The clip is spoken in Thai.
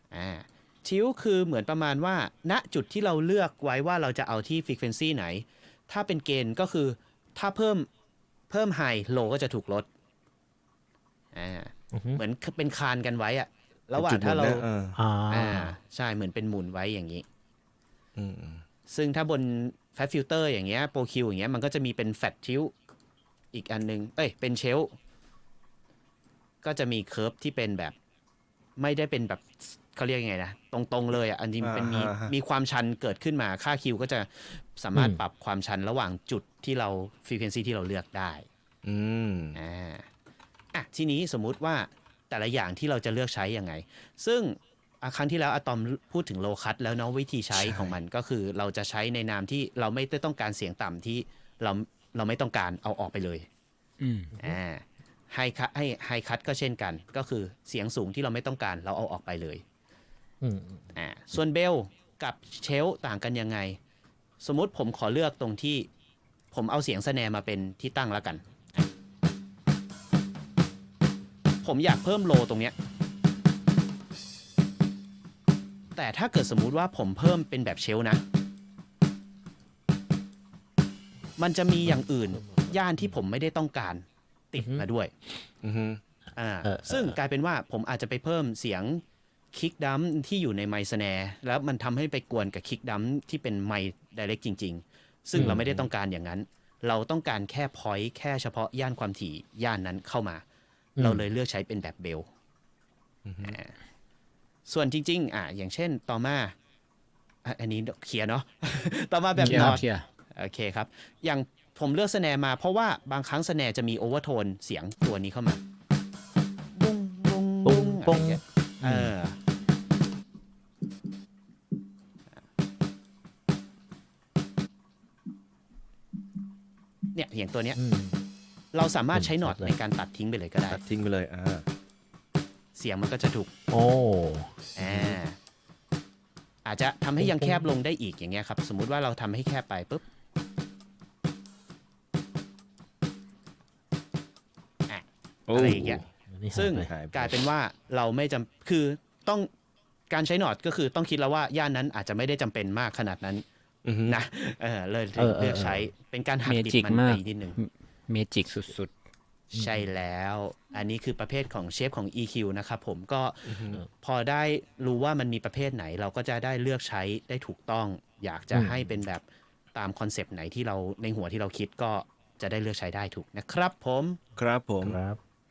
อ่าทิวคือเหมือนประมาณว่า ณจุดที่เราเลือกไว้ว่าเราจะเอาที่ฟ r ี q u e n c y ไหน ถ้าเป็นเกณฑ์ก็คือถ้าเพิ่มเพิ่มไฮโลก็จะถูกลด อ่าอือฮึเหมือนเป็นคานกันไว้อะระหว่างจุดถ้าเราหมุนนะอออ่าอ่าใช่เหมือนเป็นหมุนไว้อย่างนี้อืมอืมซึ่งถ้าบนแฟตฟิลเตอร์อย่างเงี้ยโปรคิวอย่างเงี้ยมันก็จะมีเป็นแฟตทิวอีกอันนึง เอ้ย เป็นเชลฟ์ก็จะมีเคิร์ฟที่เป็นแบบ ไม่ได้เป็นแบบเขาเรียกยังไงนะตรงๆเลยอะอันนี้เป็นมีอ่าฮะมีความชันเกิดขึ้นมาค่าคิวก็จะสามารถอืมปรับความชันระหว่างจุดที่เราฟ r ี q u e n c y ที่เราเลือกได้ อืมอ่า อะทีนี้สมมุติว่าแต่ละอย่างที่เราจะเลือกใช้ยังไง ซึ่งอะครั้งที่แล้วอะตอมพูดถึงโลคัตแล้วเนาะวิธีใช้ใช่ของมันก็คือเราจะใช้ในนามที่เราไม่ได้ต้องการเสียงต่ำที่เราเราไม่ต้องการเอาออกไปเลยอืมอ่าไไฮคัทให้ไฮคัทก็เช่นกัน ก็คือเสียงสูงที่เราไม่ต้องการเราเอาออกไปเลยอืมอ่าส่วนเบลกับเชลต่างกันยังไง สมมุติผมขอเลือกตรงที่ ผมเอาเสียงสแนร์มาเป็นที่ตั้งแล้วกัน ผมอยากเพิ่มโลตรงเนี้ย แต่ถ้าเกิดสมมุติว่าผมเพิ่มเป็นแบบเชลนะ มันจะมีอย่างอื่น ย่านที่ผมไม่ได้ต้องการติดมาด้วยอือฮึอ่าเออซึ่งกลายเป็นว่าผมอาจจะไปเพิ่มเสียงคิกดัมที่อยู่ในไมค์สแนร์แล้วมันทำให้ไปกวนกับคิกดัมที่เป็นไมค์ไดเรกจริง ๆ ซึ่งเราไม่ได้ต้องการอย่างนั้น เราต้องการแค่พอยต์แค่เฉพาะย่านความถี่ย่านนั้นเข้ามา เราเลยเลือกใช้เป็นแบบเบลอ่าส่วนจริง ๆ อ่าอย่างเช่นต่อมาอะอันนี้เคลียร์เนาะต่อมาแบบเคลียนร์อตเคลียร์โอเคครับ อย่างผมเลือกสแนร์มาเพราะว่าบางครั้งสแนร์จะมีโอเวอร์โทนเสียงตัวนี้เข้ามาบุ้งบุ้งปุ้งอะไรปุ้งเงี้ยเออเนี่ยอย่างตัวเนี้ยอืม เราสามารถใช้หนอดชัดเลยในการตัดทิ้งไปเลยก็ได้ ตัดทิ้งไปเลยอ่าเสียงมันก็จะถูกโอ้อ่าอาจจะทำให้ยังแคบลงได้อีกอย่างเงี้ยครับ สมมุติว่าเราทำให้แคบไปปุ๊บโอ้อะไรอย่างเงี้ยนี่หายซึ่งไปหายไปกลายเป็นว่าเราไม่จำคือต้องการใช้หนอดก็คือต้องคิดแล้วว่าย่านนั้นอาจจะไม่ได้จำเป็นมากขนาดนั้นอือฮึนะเออเลยเออเออเลือกใช้เป็นการหักเมดิบจิกมันมาไปกนิดนึง เมจิกสุดใช่แล้ว อันนี้คือประเภทของเชฟของ EQ นะครับผมก็พอได้รู้ว่ามันมีประเภทไหน เราก็จะได้เลือกใช้ได้ถูกต้อง อยากจะให้เป็นแบบตามคอนเซปต์ไหนที่เราในหัวที่เราคิดก็จะได้เลือกใช้ได้ถูกนะครับผม ครับผมครับ